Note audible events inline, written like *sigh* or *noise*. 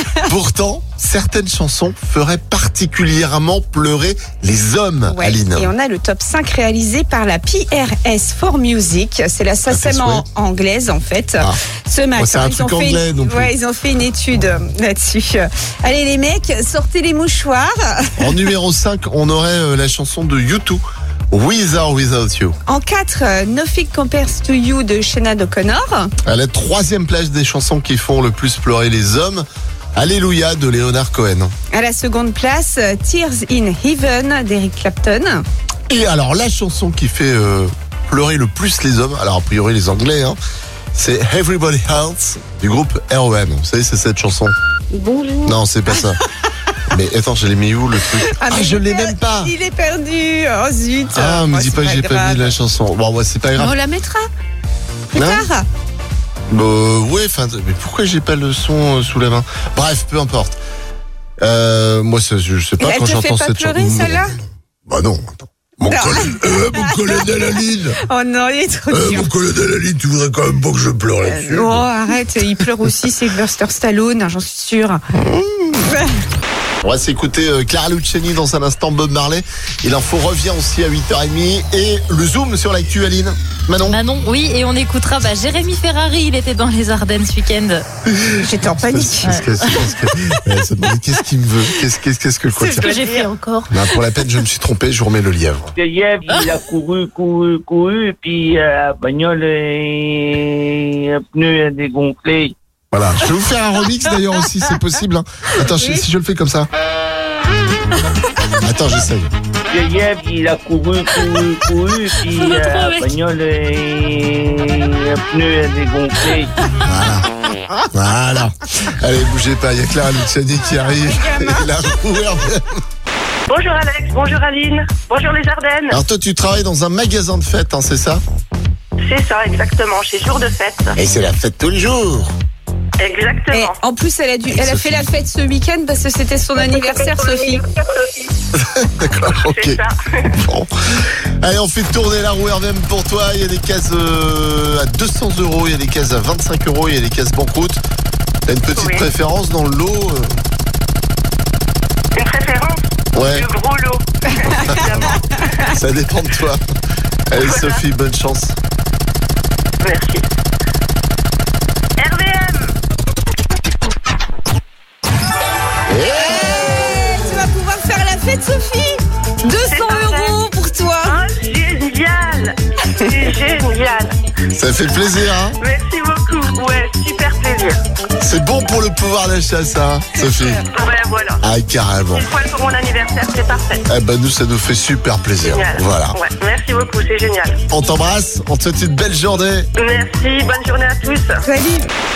Pourtant, certaines chansons feraient particulièrement pleurer les hommes, Ouais, Aline. Et on a le top 5 réalisé par la PRS for Music. C'est la SACEM en- souhait. anglaise, en fait. Ah. Ce matin, c'est un ils, truc ont fait anglais, non une... plus. ouais, ils ont fait une étude euh, là-dessus. Euh, Allez, les mecs, sortez les mouchoirs. En numéro 5, on aurait euh, la chanson de U2, With or Without You. En 4, euh, Nothing Compares to You de Shannon O'Connor. À la troisième place des chansons qui font le plus pleurer les hommes, Alléluia de Leonard Cohen. À la seconde place, euh, Tears in Heaven d'Eric Clapton. Et alors la chanson qui fait euh, pleurer le plus les hommes, alors a priori les Anglais, hein, c'est Everybody Hurts du groupe R.O.M. Vous savez, c'est cette chanson. Bonjour. Non, c'est pas *laughs* ça. Mais attends, je l'ai mis où le truc Ah, mais je il l'ai est même per- pas Il est perdu. Oh zut. Ah, Oh, me dis c'est pas que j'ai pas grave. mis la chanson. Bon, ouais, c'est pas On grave. la mettra plus Ah. Non tard. Bah, ouais, enfin, mais pourquoi j'ai pas le son euh, sous la main Bref, peu importe. Euh, moi, ça, je sais pas Elle quand te fait j'entends pas cette pleurer, chanson. celle-là Bah non, attends. Mon, Non. collègue, euh, mon colonel Aline Oh non, il est trop euh, dur. Mon colonel Aline, tu voudrais quand même pas que je pleure là-dessus Oh, Euh, arrête, il pleure aussi Sylvester Stallone, hein, j'en suis sûre. On va s'écouter euh, Clara Luciani dans un instant, Bob Marley. Et l'info revient aussi à 8h30. Et le zoom sur l'actu, Aline. Manon Manon, oui, et on écoutera bah, Jérémy Ferrari, il était dans les Ardennes ce week-end. J'étais en panique. Parce que- parce que- ouais, ça me dit, Qu'est-ce qu'il me veut Qu'est-ce qu'est-ce- qu'est-ce que le quoi C'est ce que j'ai fait encore. Pour la peine, je me suis trompé, je vous remets le lièvre. Le lièvre, il a couru, couru, couru, et puis euh, la bagnole est... le pneu a dégonflé. Voilà. Je vais vous faire un remix d'ailleurs aussi, c'est possible. hein. Attends, je- si je le fais comme ça. Attends, j'essaye. Le lièvre, il a couru, couru, couru, et puis Faut le euh, la trouver. bagnole est... le pneu a dégonflé. Voilà. Allez, bougez pas, il y a Clara Luciani qui arrive. Et la roue est- Bonjour Alex, bonjour Aline, bonjour les Ardennes. Alors toi, tu travailles dans un magasin de fête, hein, c'est ça C'est ça, exactement, chez Jour de Fête. Et c'est la fête tous les jours. Et Exactement. en plus, elle a, dû, elle a fait la fête ce week-end parce que c'était son Eh, anniversaire, Sophie. D'accord, C'est *laughs* ok. ça. Bon. Allez, on fait tourner la roue RVM pour toi. Il y a des cases euh, à 200 euros, il y a des cases à 25 euros, il y a des cases banqueroute. T'as une petite Oui. préférence dans le lot euh, Une préférence Ouais, Le gros lot. Évidemment. ça dépend de *laughs* toi. Allez, Voilà. Sophie, bonne chance. Merci. RVM Tu vas pouvoir faire la fête, Sophie 200 pas vrai. euros pour toi Oh, génial C'est génial Ça fait plaisir, hein Merci beaucoup. Ouais, super plaisir. C'est bon pour le pouvoir d'achat, ça, hein, Sophie. Ouais, voilà. Ah, carrément. Une fois pour mon anniversaire, c'est parfait. Eh ben, nous, ça nous fait super plaisir. Génial. Voilà. Ouais, merci beaucoup, c'est génial. On t'embrasse, on te souhaite une belle journée. Merci, bonne journée à tous. Salut